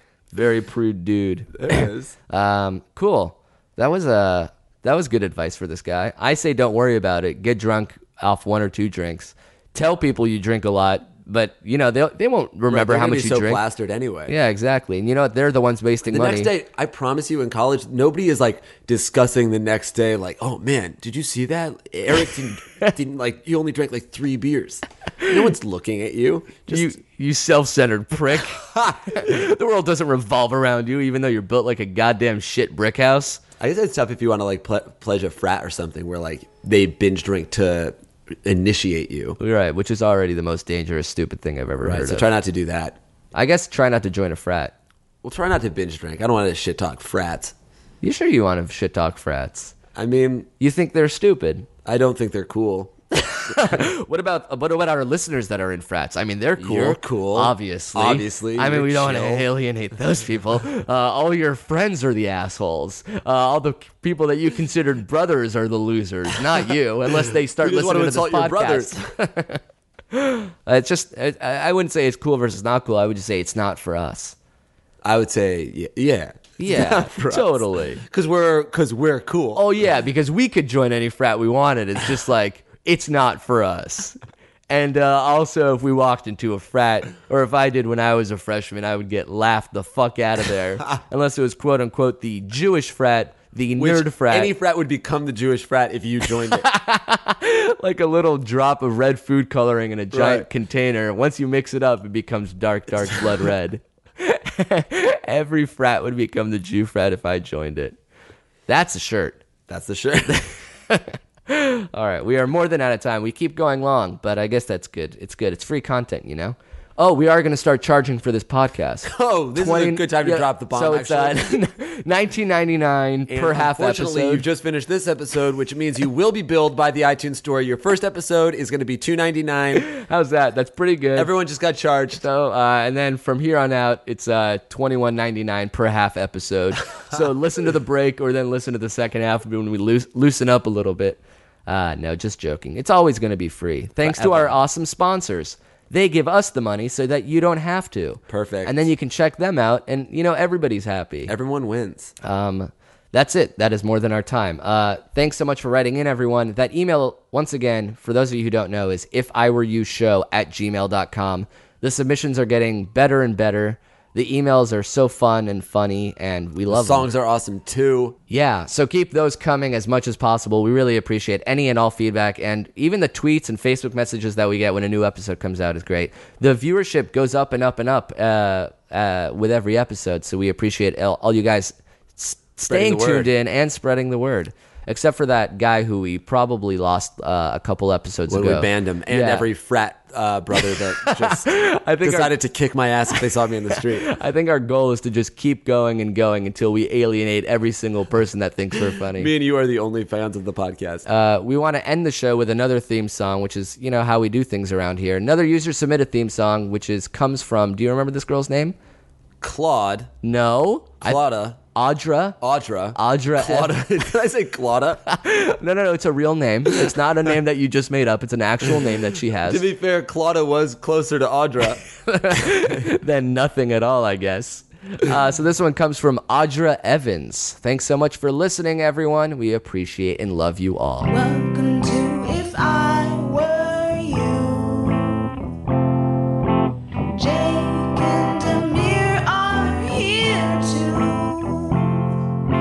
very prude dude. there it is. Um, cool. That was uh, that was good advice for this guy. I say don't worry about it. Get drunk off one or two drinks. Tell people you drink a lot, but you know they they won't remember They're how gonna much be you so drink. plastered anyway. Yeah, exactly. And you know what? They're the ones wasting The money. next day, I promise you, in college, nobody is like discussing the next day. Like, oh man, did you see that? Eric didn't, didn't like. You only drank like three beers. No one's looking at you. Just you you self-centered prick. the world doesn't revolve around you, even though you're built like a goddamn shit brick house. I guess it's tough if you want to like ple- pledge a frat or something where like they binge drink to initiate you. You're right, which is already the most dangerous, stupid thing I've ever Right. heard So of. try not to do that. I guess try not to join a frat. Well, try not to binge drink. I don't want to shit talk frats. You sure you want to shit talk frats? I mean, You think they're stupid? I don't think they're cool. What about uh, what about our listeners that are in frats? I mean, they're cool. You're cool. obviously. Obviously, I mean, you're we don't want to chill. alienate those people. Uh, all your friends are the assholes. Uh, all the people that you considered brothers are the losers, not you, unless they start You just listening want to, to this insult your podcast. brothers. Uh, it's just I, I wouldn't say it's cool versus not cool. I would just say it's not for us. I would say, yeah, yeah, Yeah, totally. because we're because we're cool. Oh yeah, because we could join any frat we wanted. It's just like it's not for us. And uh, also, if we walked into a frat, or if I did when I was a freshman, I would get laughed the fuck out of there, unless it was quote unquote the Jewish frat, the Which nerd frat, Any frat would become the Jewish frat if you joined it. like a little drop of red food coloring in a giant Right. container. Once you mix it up, it becomes dark, dark blood red. Every frat would become the Jew frat if I joined it. That's a shirt. That's the shirt. All right, we are more than out of time. We keep going long, but I guess that's good. It's good. It's free content, you know. Oh, we are going to start charging for this podcast. Oh, this is a good time to drop the bomb, So it's uh, 19.99 per half Unfortunately, episode. you've just finished this episode, which means you will be billed by the iTunes store. Your first episode is going to be two ninety nine. How's that? That's pretty good. Everyone just got charged. so, uh, and then from here on out, it's uh, twenty one ninety nine per half episode. so listen to the break, or then listen to the second half when we loos- loosen up a little bit. Uh, no, just joking. It's always going to be free. Thanks to our awesome sponsors. They give us the money so that you don't have to. Perfect. And then you can check them out, and you know everybody's happy. Everyone wins. Um, that's it. That is more than our time. Uh, thanks so much for writing in, everyone. That email, once again, for those of you who don't know, is if I were you show at gmail.com. The submissions are getting better and better. The emails are so fun and funny, and we love them. Songs are awesome too. Yeah, so keep those coming as much as possible. We really appreciate any and all feedback, and even the tweets and Facebook messages that we get when a new episode comes out is great. The viewership goes up and up and up uh, uh, with every episode, so we appreciate all, all you guys s- staying the word. tuned in and spreading the word. Except for that guy who we probably lost uh, a couple episodes When ago. we banned him, and Yeah. every frat uh, brother that just think our- decided to kick my ass if they saw me in the street. I think our goal is to just keep going and going until we alienate every single person that thinks we're funny. Me and you are the only fans of the podcast. uh, we want to end the show with another theme song, which is you know how we do things around here. Another user submitted theme song, which is comes from. Do you remember this girl's name? Claude, No, I- Clauda, Audra. Audra, Audra. Clauda. Did I say Clauda? No, no, no. It's a real name. It's not a name that you just made up. It's an actual name that she to has. be fair, Clauda was closer to Audra. Then nothing at all, I guess. Uh, so this one comes from Audra Evans. Thanks so much for listening, everyone. We appreciate and love you all. Welcome